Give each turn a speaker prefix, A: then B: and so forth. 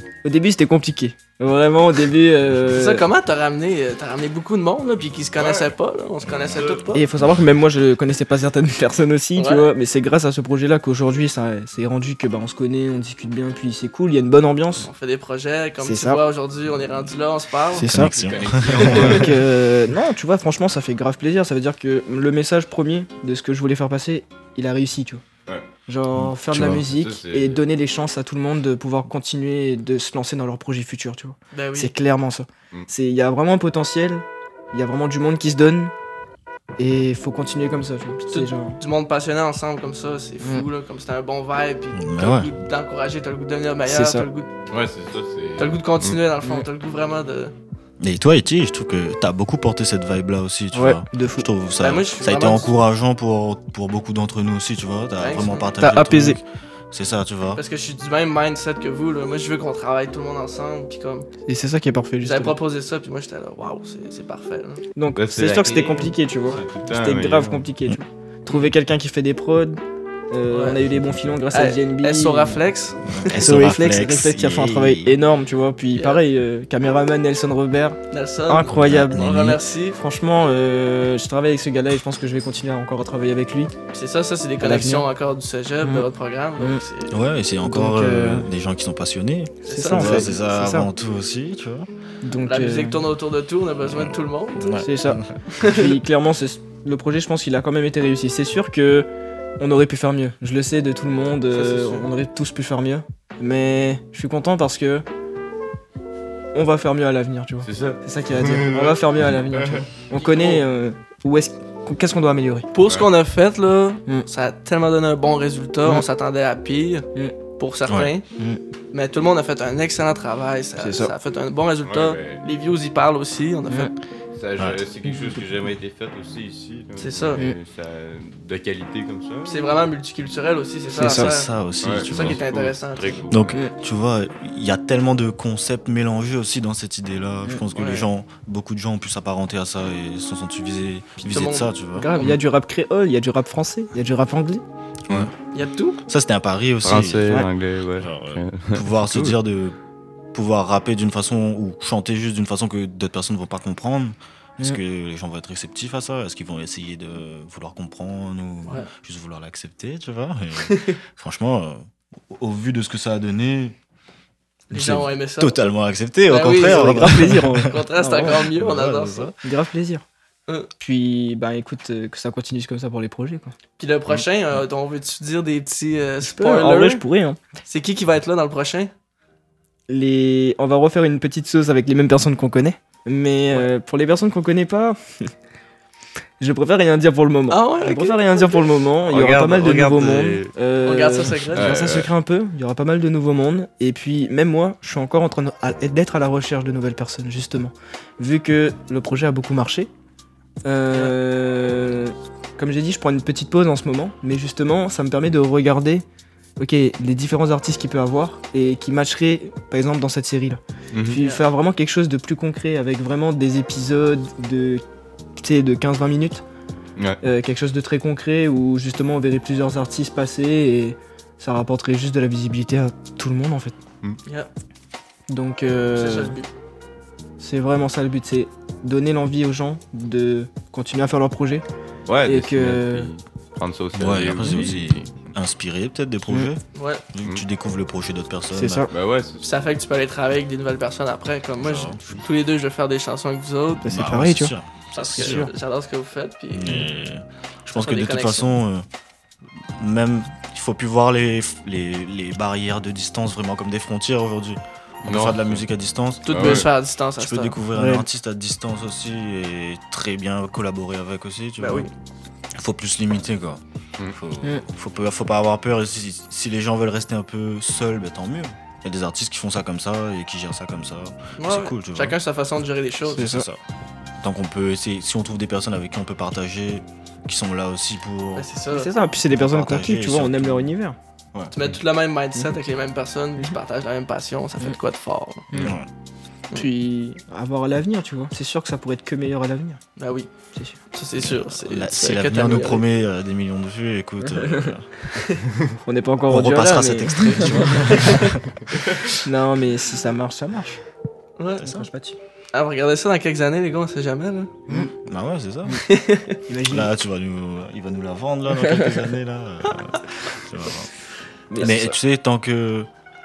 A: Au début, c'était compliqué. Vraiment, au début. euh,
B: C'est Ça, comment t'as ramené, euh, t'as ramené beaucoup de monde, là, puis qui se connaissaient pas, là. On se connaissait tous pas.
A: Et il faut savoir que même moi, je connaissais pas certaines personnes aussi, tu
B: Ouais.
A: vois. Mais c'est grâce à ce projet-là qu'aujourd'hui, ça s'est rendu que bah, on se connaît, on discute bien, puis c'est cool, il y a une bonne ambiance.
B: On fait des projets, comme
A: C'est
B: tu
A: ça.
B: vois, aujourd'hui, on est rendu là, on se parle.
A: C'est ça.
C: Connexion.
A: Donc, euh, non, tu vois, franchement, ça fait grave plaisir. Ça veut dire que le message premier de ce que je voulais faire passer, il a réussi, tu vois.
D: Ouais.
A: Genre, faire
C: Tu
A: de la
C: vois,
A: musique
D: ça, c'est-
A: et donner les chances à tout le monde de pouvoir continuer et de se lancer dans leur projet futur, tu vois.
B: Ben oui.
A: C'est clairement ça.
D: Mm.
A: C'est- Il y a vraiment un potentiel, il y a vraiment du monde qui se donne et faut continuer comme ça, tu vois. C'est
B: tout-
A: genre.
B: Du monde passionné ensemble, comme ça, c'est
A: Mm.
B: fou, là. Comme c'était un bon vibe, puis
C: Ben
B: t'as
C: ouais.
B: le goût d'encourager, t'as le goût de devenir
A: C'est
B: meilleur,
A: ça.
B: t'as le goût, de-
D: Ouais, c'est ça. c'est-
B: t'as le goût de continuer, dans le fond.
A: Mm.
B: T'as le goût vraiment de.
C: Et toi, Eti, je trouve que t'as beaucoup porté cette vibe-là aussi, tu
A: Ouais,
C: vois.
A: de
C: Je
A: fou.
C: trouve ça,
B: Bah, moi, je suis
C: ça a été
B: vraiment-
C: encourageant pour, pour beaucoup d'entre nous aussi, tu vois. T'as
B: Ouais,
C: vraiment
B: c'est-
C: partagé.
A: T'as
C: le
A: apaisé.
C: truc. C'est ça, tu vois.
B: Parce que je suis du même mindset que vous, là. Moi, je veux qu'on travaille tout le monde ensemble, puis comme.
A: Et c'est ça qui est parfait,
B: J'avais
A: justement.
B: proposé ça, puis moi, j'étais là, waouh, c'est c'est parfait, là.
A: Donc,
D: Ouais, c'est
A: c'est
D: la
A: sûr que c'était
B: clé.
A: compliqué, tu vois.
D: Putain,
A: C'était
D: mais- euh,
A: grave compliqué, tu vois. Trouver quelqu'un qui fait des prods, euh,
B: Ouais.
A: on a eu les bons filons grâce à
B: Eh,
A: DNB.
B: SO Reflex.
C: Et
A: SO Reflex, Reflex qui a fait un
C: yeah.
A: travail énorme, tu vois. Puis
B: Yeah.
A: pareil, euh, caméraman Nelson Robert,
B: Nelson.
A: incroyable.
B: On
C: Nelly.
B: le remercie.
A: Franchement, euh, je travaille avec ce gars-là et je pense que je vais continuer à encore à travailler avec lui.
B: C'est ça, ça c'est des
A: À l'avenir.
B: connexions encore du cégep,
A: Mm.
B: de votre programme. donc
A: Mm.
B: c'est-
C: Ouais, et c'est encore
A: Donc, euh,
C: euh, des gens qui sont passionnés.
A: C'est
B: ça,
A: ça, en
C: Ouais,
A: fait.
C: c'est ça avant tout aussi, tu vois.
A: Donc,
B: La
A: euh,
B: musique tourne autour de tout, on a besoin de tout le monde.
C: Ouais.
A: C'est ça. Puis clairement, c'est- le projet, je pense qu'il a quand même été réussi. C'est sûr que on aurait pu faire mieux. Je le sais de tout le monde,
B: Ça, c'est
A: euh,
B: sûr.
A: on aurait tous pu faire mieux. Mais je suis content parce que on va faire mieux à l'avenir, tu vois.
D: C'est ça.
A: C'est ça qu'il y a à dire. On va faire mieux à l'avenir. tu vois. On connaît euh, où est-ce qu'est-ce qu'on doit améliorer.
B: Pour ce qu'on a fait, là,
A: Mm.
B: ça a tellement donné un bon résultat,
A: Mm.
B: on s'attendait à pire pour certains.
A: Mm.
B: Mais tout le monde a fait un excellent travail, ça,
A: C'est ça. Mm.
B: ça a fait un bon résultat.
D: Ouais,
B: Les views y parlent aussi, on a fait.
D: mais ça, je-
C: Ouais.
D: C'est quelque chose qui n'a jamais été fait aussi ici. là.
B: C'est ça.
D: Et ça- De qualité comme ça.
B: C'est vraiment multiculturel aussi, c'est ça.
A: C'est
B: l'affaire.
C: C'est ça aussi,
D: Ouais,
C: tu
B: C'est
C: vois.
B: ça qui est intéressant.
D: Très cool.
C: Donc,
A: Ouais.
C: tu vois, il y a tellement de concepts mélangés aussi dans cette idée-là. Je
A: Ouais.
C: pense que
B: Mm. Ouais.
C: les gens, beaucoup de gens ont pu s'apparenter à ça et se sont visés, visés
B: monde-
C: de ça, tu vois.
A: Grave, il y a du rap créole, il y a du rap français, il y a du rap anglais.
B: Il y a de tout.
C: Ça, c'était un pari aussi.
D: Français,
A: Ouais.
D: anglais, ouais.
C: Genre, euh, pouvoir se dire de pouvoir rapper d'une façon ou chanter juste d'une façon que d'autres personnes ne vont pas comprendre. Est-ce
A: Mm.
C: que les gens vont être réceptifs à ça Est-ce qu'ils vont essayer de vouloir comprendre ou
B: Ouais.
C: juste vouloir l'accepter, tu vois Et Franchement, euh, au, au vu de ce que ça a donné,
B: Les
C: j'ai
B: gens ont aimé ça.
C: totalement accepté. Au
B: Ben oui, c'est
C: contraire, on
B: vrai.
C: a grave-
A: Plaisir,
B: Au contraire, c'est
A: Ah ouais.
B: encore mieux, on
C: Ouais,
B: adore
C: c'est
B: ça.
A: grave plaisir.
B: Euh.
A: Puis, ben écoute, euh, que ça continue comme ça pour les projets, quoi.
B: Puis le prochain,
A: Mm.
B: euh, on veut-tu dire des petits euh,
A: En vrai, je
B: spoilers?
A: pourrais, hein.
B: C'est qui qui va être là dans le prochain?
A: Les... On va refaire une petite sauce avec les mêmes personnes qu'on connaît. Mais euh, pour les personnes qu'on connaît pas, je préfère rien dire pour le moment.
B: Ah ouais,
A: Je
B: ok.
A: préfère rien dire pour le moment. Il y aura
D: Regarde-
A: pas mal de
D: regarde
A: nouveaux
D: les-
A: mondes. Euh,
B: On garde ça secret.
A: je garde ça
D: Euh,
A: secret un peu. Il y aura pas mal de nouveaux mondes. Et puis, même moi, je suis encore en train de- à- d'être à la recherche de nouvelles personnes, justement. Vu que le projet a beaucoup marché. euh, Comme j'ai dit, je prends une petite pause en ce moment. Mais justement, ça me permet de regarder. Ok, les différents artistes qu'il peut avoir et qui matcheraient, par exemple, dans cette série-là.
D: Mhm.
A: Puis faire vraiment quelque chose de plus concret avec vraiment des épisodes de, tu sais, de 15-20 minutes.
B: Mhm.
D: Ouais.
A: Euh, quelque chose de très concret où justement on verrait plusieurs artistes passer et ça rapporterait juste de la visibilité à tout le monde en fait.
B: Yeah,
A: Donc
B: c'est ça
A: euh,
B: le but.
A: c'est vraiment ça le but, c'est donner l'envie aux gens de continuer à faire leur projet.
D: Ouais,
A: et
D: des
A: que-
D: cinéastes, puis Prendre ça au
C: Ouais, et
D: sérieux.
C: après, c'est aussi-
D: puis-
C: Inspiré peut-être des projets.
B: Ouais.
C: Vu que Tu découvres le projet d'autres personnes.
A: Mm. c'est ça.
D: Bah ouais, c'est
B: Ça fait que tu peux aller travailler avec des nouvelles personnes après. Comme moi,
C: Genre.
B: je- tous les deux, je vais faire des chansons avec vous autres.
A: Bah, c'est
C: Bah,
A: pareil,
C: ouais,
A: tu vois. Mm.
C: sûr.
B: Parce que
C: C'est sûr.
B: j'adore ce que vous faites. Puis...
C: Mais je pense
B: Ça
C: que
B: des
C: de toute
B: connexions.
C: façon, euh, même il faut plus voir les, les, les barrières de distance vraiment comme des frontières aujourd'hui. On peut
D: Non.
C: faire de la musique à distance.
B: Tout
D: Ah
B: peut
D: ouais.
B: se faire à distance à
C: Tu
B: ce
C: peux
B: temps.
C: découvrir
A: Ouais.
C: un artiste à distance aussi et très bien collaborer avec aussi. Tu
B: Bah
C: vois.
B: oui.
C: Faut plus se limiter quoi.
D: Mm.
C: Faut,
A: Mm.
C: faut, pas- faut pas avoir peur. Et Si, si les gens veulent rester un peu seuls, bah, tant mieux. Il y a des artistes qui font ça comme ça et qui gèrent ça comme ça.
B: Ouais,
C: c'est
B: ouais.
C: cool, tu vois.
B: Chacun sa façon de gérer les choses.
C: C'est ça. Tant qu'on peut essayer, si on trouve des personnes avec qui on peut partager, qui sont là aussi pour.
B: Ouais, Ben, c'est ça.
A: Ouais, Ah, C'est ça, puis c'est des personnes qu'on
C: Partager,
A: kiffe, tu vois, on aime
C: surtout.
A: leur univers.
C: Ouais.
B: Tu mets tout le même mindset
A: Mhm.
B: avec les mêmes personnes, tu partages la même passion, ça fait
A: Mhm.
B: de quoi de fort. là.
A: Mm.
C: Ouais.
A: Puis avoir à l'avenir, tu vois. C'est sûr que ça pourrait être que meilleur à l'avenir,
B: Bah oui,
A: c'est sûr.
B: ça c'est sûr. C'est
C: La-
B: c'est
C: Si
B: que
C: l'avenir
B: t'améliorer.
C: nous promet euh, des millions de vues, écoute, euh,
A: On n'est pas encore
C: on
A: rendu à là,
C: repassera
A: mais-
C: cet extrait. tu vois.
A: Non, mais si ça marche, ça marche.
B: Ouais.
A: Ça Mm. marche pas dessus.
B: Ah, vous regardez ça dans quelques années, les gars, on sait jamais. Là.
C: Bah ouais, c'est ça.
A: Imagine.
C: Là, tu vas nous, il va nous la vendre là dans quelques années là. euh, tu vas voir.
A: Mais
C: Mais
A: c'est ça.
C: tu sais, tant que